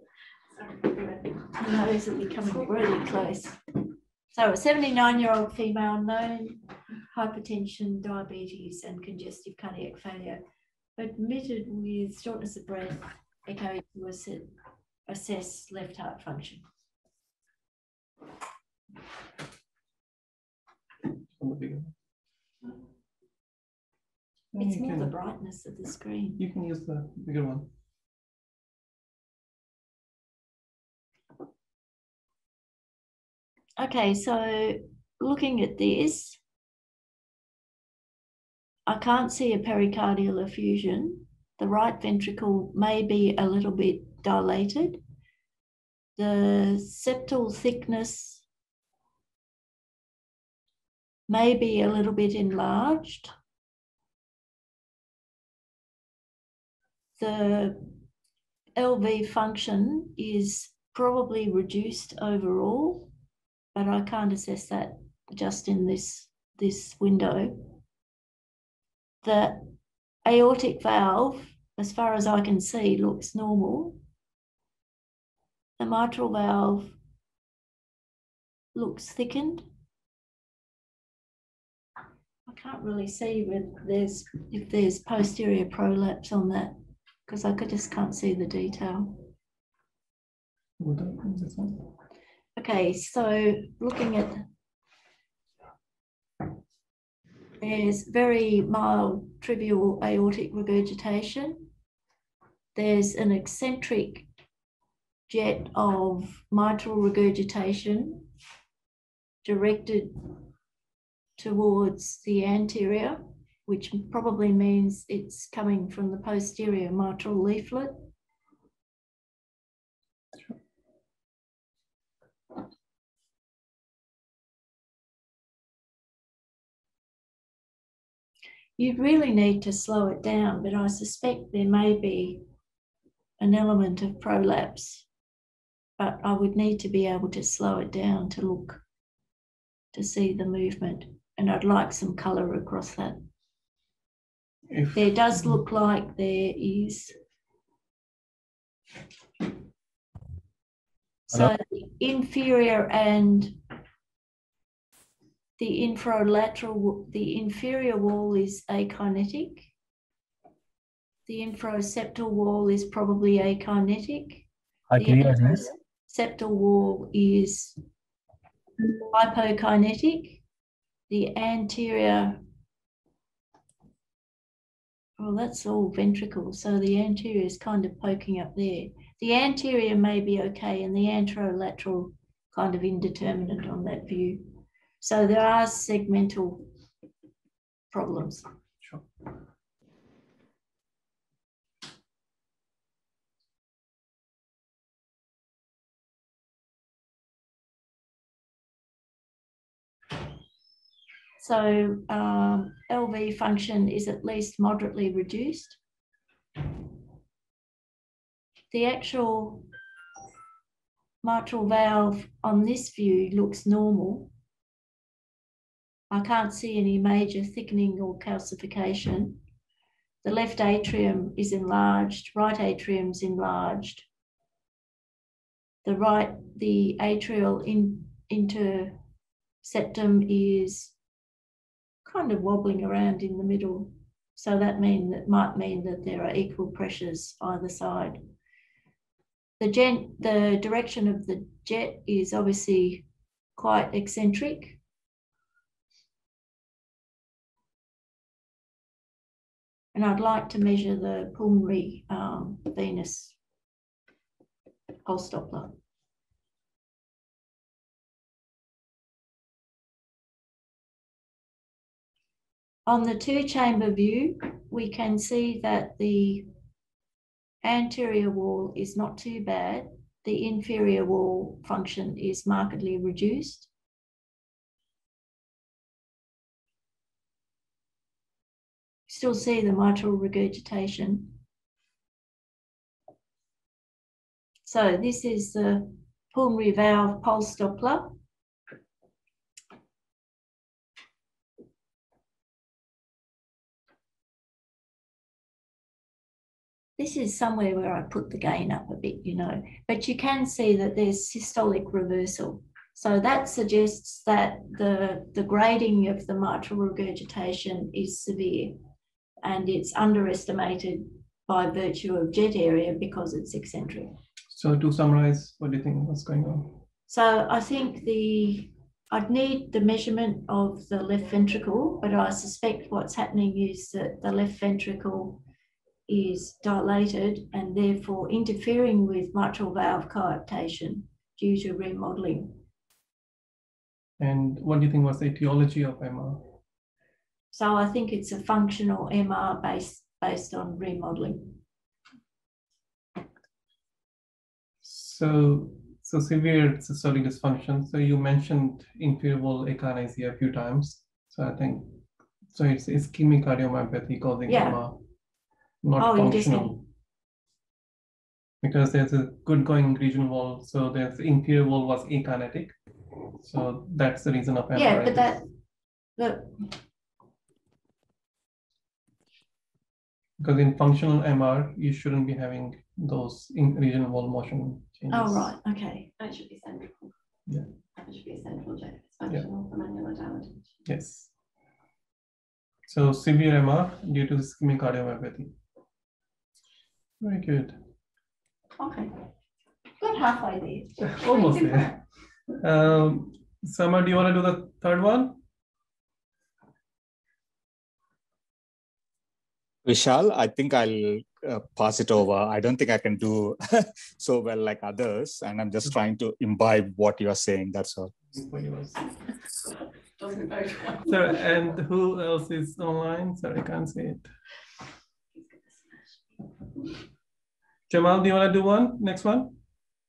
Nose are becoming really close. So a seventy-nine-year-old female, known hypertension, diabetes, and congestive cardiac failure, admitted with shortness of breath, echo to assess, left heart function. It's more the brightness of the screen. You can use the bigger one. Okay, so looking at this, I can't see a pericardial effusion. The right ventricle may be a little bit dilated. The septal thickness may be a little bit enlarged. The LV function is probably reduced overall but I can't assess that just in this, this window. The aortic valve, as far as I can see, looks normal. The mitral valve looks thickened. I can't really see if there's, if there's posterior prolapse on that because I could, just can't see the detail. One? Okay, so looking at there's very mild trivial aortic regurgitation. There's an eccentric jet of mitral regurgitation directed towards the anterior, which probably means it's coming from the posterior mitral leaflet. You'd really need to slow it down, but I suspect there may be an element of prolapse. But I would need to be able to slow it down to look to see the movement. And I'd like some colour across that. If There does look like there is. So the inferior and the inferolateral, the inferior wall is akinetic. The inferoseptal wall is probably akinetic. I The can hear you. Septal wall is hypokinetic. The anterior, well, that's all ventricle. So the anterior is kind of poking up there. The anterior may be okay, and the anterolateral kind of indeterminate on that view. So there are segmental problems. Sure. So um, LV function is at least moderately reduced. The actual mitral valve on this view looks normal. I can't see any major thickening or calcification. The left atrium is enlarged, right atrium is enlarged. The right, the atrial in, interseptum is kind of wobbling around in the middle. So that mean that might mean that there are equal pressures either side. The, gen, the direction of the jet is obviously quite eccentric. And I'd like to measure the pulmonary um, venous pulse Doppler. On the two chamber view, we can see that the anterior wall is not too bad. The inferior wall function is markedly reduced. Still see the mitral regurgitation. So this is the pulmonary valve pulse Doppler. this is somewhere where I put the gain up a bit, you know, but you can see that there's systolic reversal. So that suggests that the, the grading of the mitral regurgitation is severe and it's underestimated by virtue of jet area because it's eccentric. So to summarize, what do you think was going on? So I think the I'd need the measurement of the left ventricle, but I suspect what's happening is that the left ventricle is dilated and therefore interfering with mitral valve coaptation due to remodeling. And what do you think was the etiology of MR? So I think it's a functional MR based based on remodeling. So so severe systolic dysfunction. So you mentioned inferior wall akinesia a few times. So I think so it's ischemic cardiomyopathy causing Yeah. MR not Oh, functional. Because there's a good going regional wall, so there's inferior wall was akinetic. So that's the reason of MR. Yeah, but that look, Because in functional MR, you shouldn't be having those in regional wall motion changes. oh right, okay. That should be central. Yeah. That should be central, Jeff. It's functional for manual damage. Yes. So severe MR due to ischemic cardiomyopathy. Very good. Okay. Good halfway there. Almost there. Um, Summer, do you want to do the third one? Vishal, I think I'll uh, pass it over. I don't think I can do so well like others, and I'm just trying to imbibe what you're saying. That's all. For yours. Doesn't vote. So, and who else is online? Sorry, I can't see it. Jamal, do you want to do one? Next one?